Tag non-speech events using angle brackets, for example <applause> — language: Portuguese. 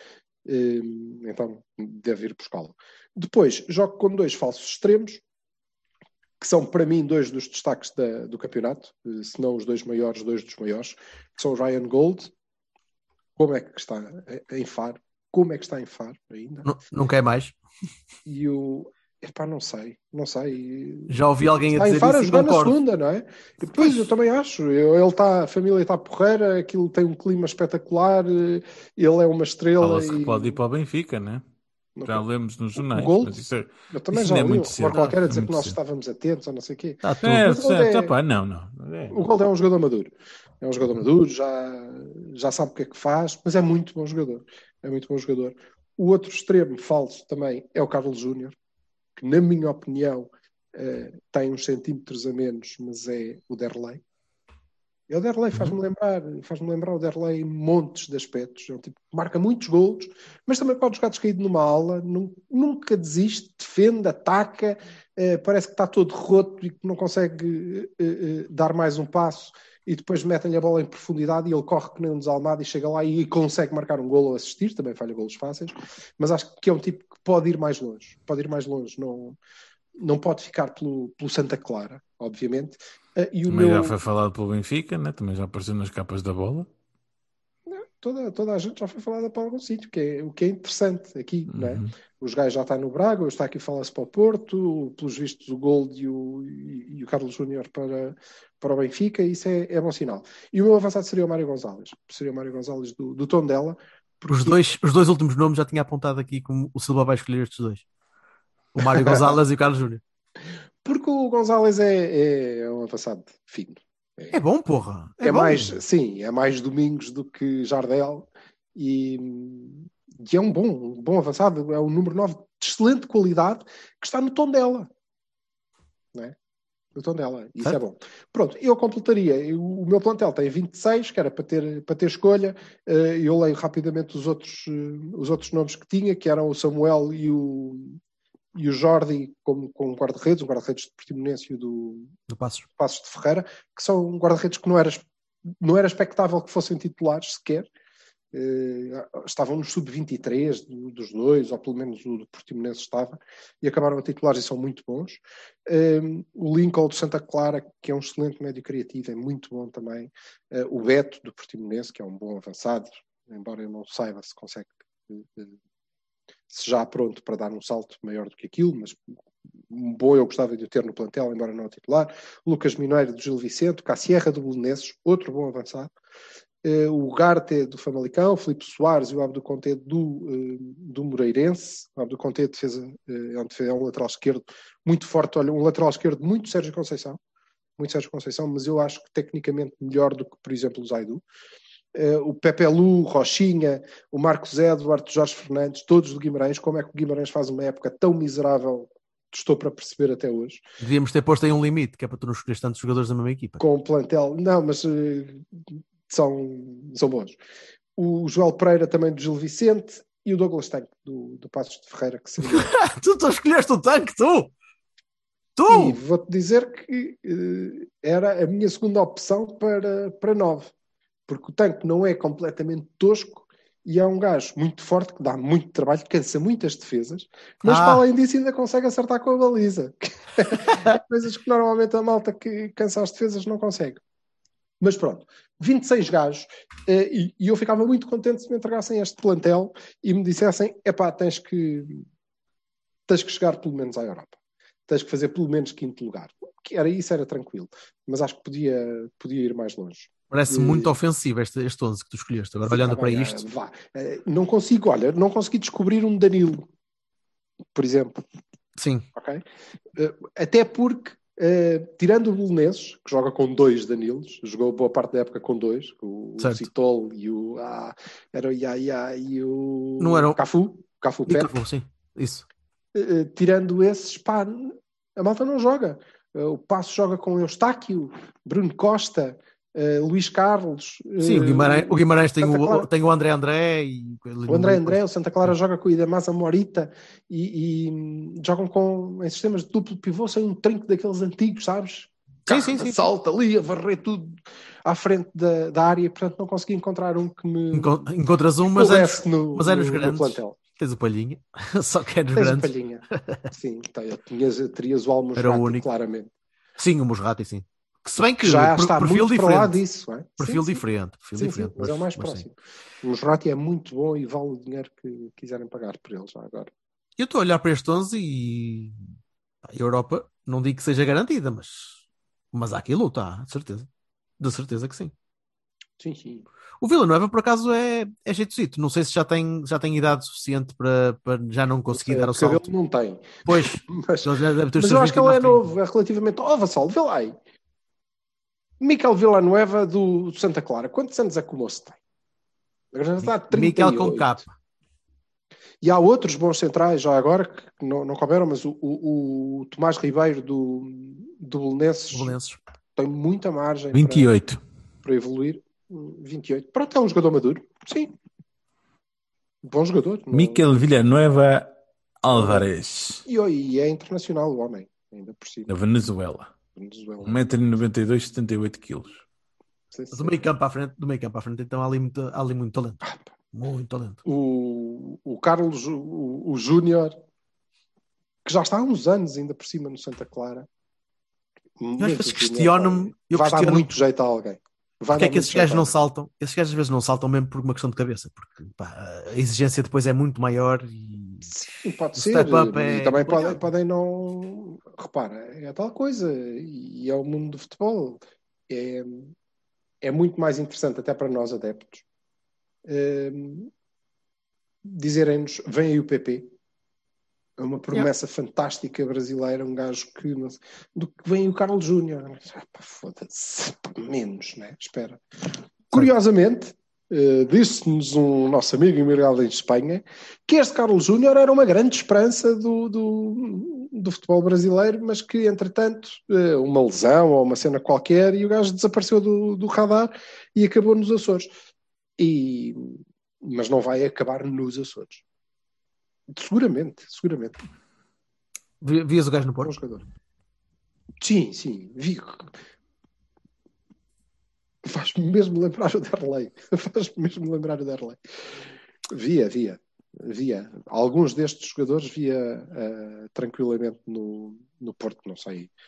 Hum, então deve ir buscá-lo. Depois, jogo com dois falsos extremos, que são para mim dois dos destaques da, do campeonato, eh, se não os dois maiores, dois dos maiores, que são o Ryan Gold, como é que está em Faro, como é que está em Faro ainda. Não, não quer mais. E o Epá, não sei, não sei. Já ouvi alguém a dizer em Faro a jogar na segunda, não é? Depois eu também acho. ele tá, a família está porreira, aquilo tem um clima espetacular, ele é uma estrela. E... pode ir para o Benfica, né? Já lemos nos jornais. Isso é, eu também já é li muito cedo. qualquer a dizer que nós cedo. estávamos atentos ou não sei o quê. Tá, é, certo, é... Opa, não, não. É. O Gold é um jogador maduro. É um jogador maduro, já, já sabe o que é que faz, mas é muito bom jogador. É muito bom jogador. O outro extremo falso também é o Carlos Júnior que, na minha opinião, uh, tem uns centímetros a menos, mas é o Derlei. E o Derlei faz-me uhum. lembrar, faz-me lembrar o Derlei montes de aspectos. É um tipo que marca muitos golos, mas também pode jogar descaído numa ala, nunca desiste, defende, ataca, uh, parece que está todo roto e que não consegue uh, dar mais um passo e depois metem-lhe a bola em profundidade e ele corre que nem um desalmado e chega lá e consegue marcar um golo ou assistir, também falha golos fáceis, mas acho que é um tipo que pode ir mais longe, pode ir mais longe, não, não pode ficar pelo, pelo Santa Clara, obviamente. Uh, e o também meu... já foi falado pelo Benfica, né? também já apareceu nas capas da bola. Toda, toda a gente já foi falada para algum sítio, que é, o que é interessante aqui, uhum. não é? Os gajos já estão no Braga, o aqui fala-se para o Porto, pelos vistos o Gold e o, e, e o Carlos Júnior para, para o Benfica, isso é, é bom sinal. E o meu avançado seria o Mário Gonzalez, seria o Mário Gonzalez do, do tom dela. Porque... Os, dois, os dois últimos nomes já tinha apontado aqui como o Silva vai escolher estes dois: o Mário <laughs> Gonzalez e o Carlos Júnior. Porque o Gonzalez é, é um avançado fino. É, é bom, porra. É, é bom. mais, sim, é mais Domingos do que Jardel e, e é um bom, um bom avançado. É o número 9 de excelente qualidade que está no tom dela. É? no tom dela. Isso certo. é bom. Pronto, eu completaria. Eu, o meu plantel tem 26, que era para ter, para ter escolha. Uh, eu leio rapidamente os outros, uh, os outros nomes que tinha, que eram o Samuel e o, e o Jordi como, como guarda-redes, um guarda-redes de Portimonense e o do Do Passos. Passos de Ferreira, que são guarda-redes que não era, não era expectável que fossem titulares sequer. Eh, estavam no sub-23 do- dos dois, ou pelo menos o do Portimonense estava, e acabaram a titulares e são muito bons. Eh, o Lincoln do Santa Clara, que é um excelente médio criativo, é muito bom também. Eh, o Beto do Portimonense, que é um bom avançado, embora eu não saiba se consegue, eh, se já pronto para dar um salto maior do que aquilo, mas um bom eu gostava de o ter no plantel, embora não titular. Lucas Mineiro do Gil Vicente, Cassierra do Belenenses, outro bom avançado. Eh, o Garte do Famalicão, Filipe Soares e o Abdo Conte do, eh, do Moreirense. O Abdo Conte defesa, eh, é um defesa- é um lateral esquerdo muito forte, olha, um lateral esquerdo muito Sérgio Conceição, muito Sérgio Conceição, mas eu acho que tecnicamente melhor do que, por exemplo, o Zaidu. Eh, o Pepe Lu, Rochinha, o Marcos Eduardo, Jorge Fernandes, todos do Guimarães. Como é que o Guimarães faz uma época tão miserável? Estou para perceber até hoje. Devíamos ter posto aí um limite, que é para tu não escolheres tantos jogadores da mesma equipa. Com o plantel, não, mas eh, são, são bons. O Joel Pereira também do Gil Vicente e o Douglas Tanque do, do Passos de Ferreira, que seria. <laughs> tu, tu escolheste o tanque, tu! E Tu! vou-te dizer que eh, era a minha segunda opção para, para nove, porque o tanque não é completamente tosco e é um gajo muito forte que dá muito trabalho, cansa muitas defesas, mas Ah. para além disso ainda consegue acertar com a baliza. <laughs> <laughs> Coisas que normalmente a malta que cansa as defesas não consegue. Mas pronto, 26 gajos, eh, e, eu ficava muito contente se me entregassem este plantel e me dissessem: epá, tens que, tens que chegar pelo menos à Europa tens que fazer pelo menos quinto lugar. Era isso, era tranquilo. Mas acho que podia, podia ir mais longe. Parece Eh, muito ofensivo este, este 11 que tu escolheste. Agora, olhando Tá para isto, ah, vá. Eh, Não consigo, olha, não consegui descobrir um Danilo, por exemplo. sim. ok? Eh, Até porque, eh, tirando o Belenenses, que joga com dois Danilos, jogou boa parte da época com dois, o Certo. Citol e o. Ah, era o Yaya e o. Não era o- Cafu, Cafu Pé. acabou, sim. Isso. Eh, tirando esses, pá, a malta não joga. Eh, o Passo joga com Eustáquio, Bruno Costa, eh, Luís Carlos. Sim, o eh, Guimarães, o Guimarães tem, o, tem o André André e O André André, o Santa Clara joga com o Idamasa Morita e, e, hum, jogam com, em sistemas de duplo pivô sem um trinco daqueles antigos, sabes? Sim, sim, sim. Salta ali a varrer tudo à frente da, da área, portanto não consegui encontrar um que me Enco- Encontras um, mas antes pudesse no, mas é nos no- no grandes. plantel. tens o Palhinha. <laughs> Só que é nos Tens grandes. palhinha. Sim, tem, tinhas, terias o Almo Era o único. claramente. Sim, o Musrati, sim. Que se bem que já está perfil muito para lá diferente. disso. é? Perfil Sim, sim. diferente. Perfil Sim, diferente. mas é o mais próximo. O Musrati é muito bom e vale o dinheiro que quiserem pagar por ele já agora. Eu estou a olhar para este 11 e a Europa não digo que seja garantida, mas, mas há aqui luta, há, de certeza. De certeza que sim. Sim, sim. O Vila Nova, por acaso, é, é jeitosito. Não sei se já tem, já tem idade suficiente para, para já não conseguir dar o salto. não tem. Pois, <laughs> Mas, mas eu acho que ele é 29, novo, é relativamente. Oh, Vassal, vê lá aí. Miquel Villanueva do Santa Clara. Quantos anos é o moço tem? Agora já está 30. Miquel 38. com capa. E há outros bons centrais já agora que não, não couberam, mas o, o, o Tomás Ribeiro do, do Belenenses Belenenses. tem muita margem 28. para, para evoluir. Hum, 28. Pronto, é um jogador maduro. Sim. Bom jogador. Não- Miquel Villanueva Álvarez, E, e é internacional o homem, ainda por cima. da Venezuela. Venezuela. 1,92m, 78 kg. Do meio campo à frente, do meio campo à frente, então há ali muito, há ali muito talento. Muito talento. o, o Carlos, o, o Júnior, que já está há uns anos ainda por cima no Santa Clara. às Mas Júnior questiono-me- vai- eu vai dar questiono-me muito jeito a alguém. Vai Porque é dar que esses gajos não saltam? Esses gajos às vezes não saltam mesmo por uma questão de cabeça, porque pá, a exigência depois é muito maior e pode ser. é e também podem, podem não. Repara, é tal coisa. E é o mundo do futebol. É, é muito mais interessante, até para nós adeptos, hum, dizerem-nos: vem aí o PP. É uma promessa fantástica brasileira, um gajo que. não sei- do que vem o Carlos Júnior. Ah, Foda-se, menos, né? Espera. Curiosamente, eh, disse-nos um nosso amigo emigrado em Espanha que este Carlos Júnior era uma grande esperança do, do, do futebol brasileiro, mas que, entretanto, eh, uma lesão ou uma cena qualquer e o gajo desapareceu do, do radar e acabou nos Açores. E, mas não vai acabar nos Açores. Seguramente, seguramente. Vi- Vias o gajo no Porto? jogador. Sim, sim. Vi. Faz-me mesmo lembrar o Derlei. <laughs> Faz-me mesmo lembrar o Derlei. Via, via. Via. Alguns destes jogadores via eh, tranquilamente no, no Porto, não sei